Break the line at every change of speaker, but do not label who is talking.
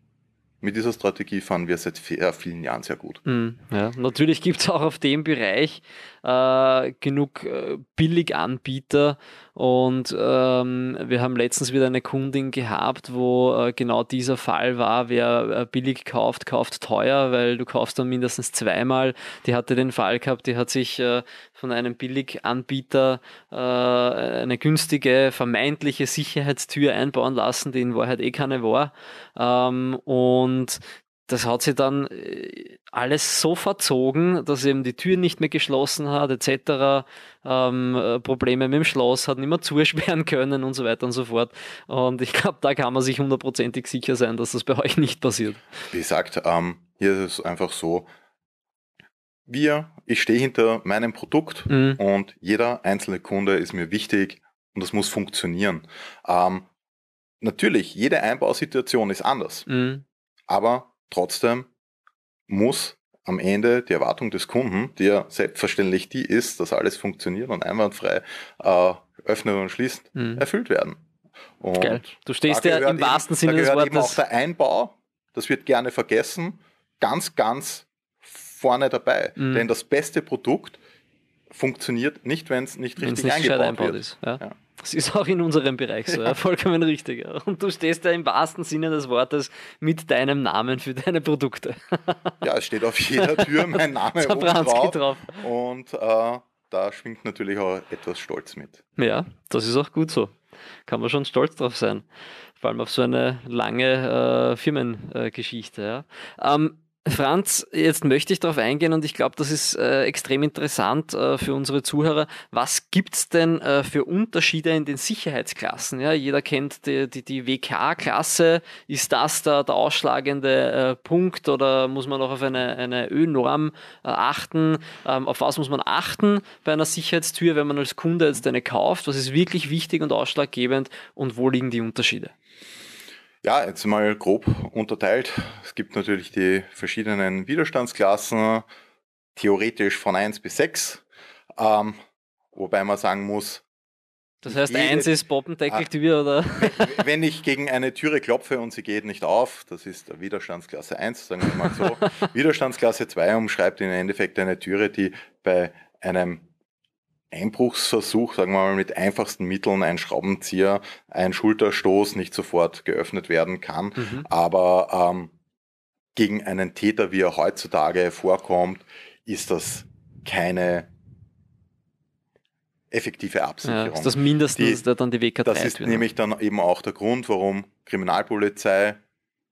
mit dieser Strategie fahren wir seit äh, vielen Jahren sehr gut.
Mhm. Ja, natürlich gibt es auch auf dem Bereich äh, genug äh, Billiganbieter und ähm, wir haben letztens wieder eine Kundin gehabt, wo äh, genau dieser Fall war, wer äh, billig kauft, kauft teuer, weil du kaufst dann mindestens zweimal. Die hatte den Fall gehabt, die hat sich äh, von einem Billiganbieter eine günstige, vermeintliche Sicherheitstür einbauen lassen, die in Wahrheit eh keine war. Ähm, und das hat sie dann äh, alles so verzogen, dass eben die Tür nicht mehr geschlossen hat, etc. Ähm, äh, Probleme mit dem Schloss, hat nicht mehr zusperren können und so weiter und so fort. Und ich glaube, da kann man sich hundertprozentig sicher sein, dass das bei euch nicht passiert.
Wie gesagt, ähm, hier ist es einfach so, wir, ich stehe hinter meinem Produkt
Mhm.
und jeder einzelne Kunde ist mir wichtig und das muss funktionieren. Ähm, natürlich, jede Einbausituation ist anders,
Mhm.
Aber trotzdem muss am Ende die Erwartung des Kunden, die ja selbstverständlich die ist, dass alles funktioniert und einwandfrei äh, öffnet und schließt,
Mhm.
erfüllt werden. Und
Geil. Du stehst ja im wahrsten Sinne des
gehört eben auch
Wortes.
der Einbau, das wird gerne vergessen, ganz, ganz vorne dabei.
Mhm.
Denn das beste Produkt funktioniert nicht, wenn es nicht richtig
nicht
eingebaut
einbaut
wird.
ist. Ja.
Ja.
Das ist auch in unserem Bereich so, ja. vollkommen richtig. Ja. Und du stehst ja im wahrsten Sinne des Wortes mit deinem Namen für deine Produkte.
Ja, es steht auf jeder Tür mein Name oben drauf.
drauf.
Und äh, da schwingt natürlich auch etwas Stolz mit.
Ja, das ist auch gut so. Kann man schon stolz drauf sein. Vor allem auf so eine lange äh, Firmengeschichte. ja. Ähm, Franz, jetzt möchte ich darauf eingehen und ich glaube, das ist äh, extrem interessant äh, für unsere Zuhörer. Was gibt's denn äh, für Unterschiede in den Sicherheitsklassen? Ja, jeder kennt die, die, die WK-Klasse. Ist das da der ausschlagende äh, Punkt oder muss man noch auf eine, eine Ö-Norm äh, achten? Ähm, auf was muss man achten bei einer Sicherheitstür, wenn man als Kunde jetzt eine kauft? Was ist wirklich wichtig und ausschlaggebend und wo liegen die Unterschiede?
Ja, jetzt mal grob unterteilt. Es gibt natürlich die verschiedenen Widerstandsklassen, theoretisch von 1 bis 6. Ähm, wobei man sagen muss,
Das heißt, eins ist Boppendeckeltür oder?
wenn ich gegen eine Türe klopfe und sie geht nicht auf, das ist der Widerstandsklasse 1, sagen wir mal so. Widerstandsklasse 2 umschreibt im Endeffekt eine Türe, die bei einem Einbruchsversuch, sagen wir mal mit einfachsten Mitteln, ein Schraubenzieher, ein Schulterstoß nicht sofort geöffnet werden kann.
Mhm.
Aber ähm, gegen einen Täter, wie er heutzutage vorkommt, ist das keine effektive
Ja,
Absicherung.
ist das mindestens
Die-
dann die WK3
Das ist
ne?
nämlich dann eben auch der Grund, warum Kriminalpolizei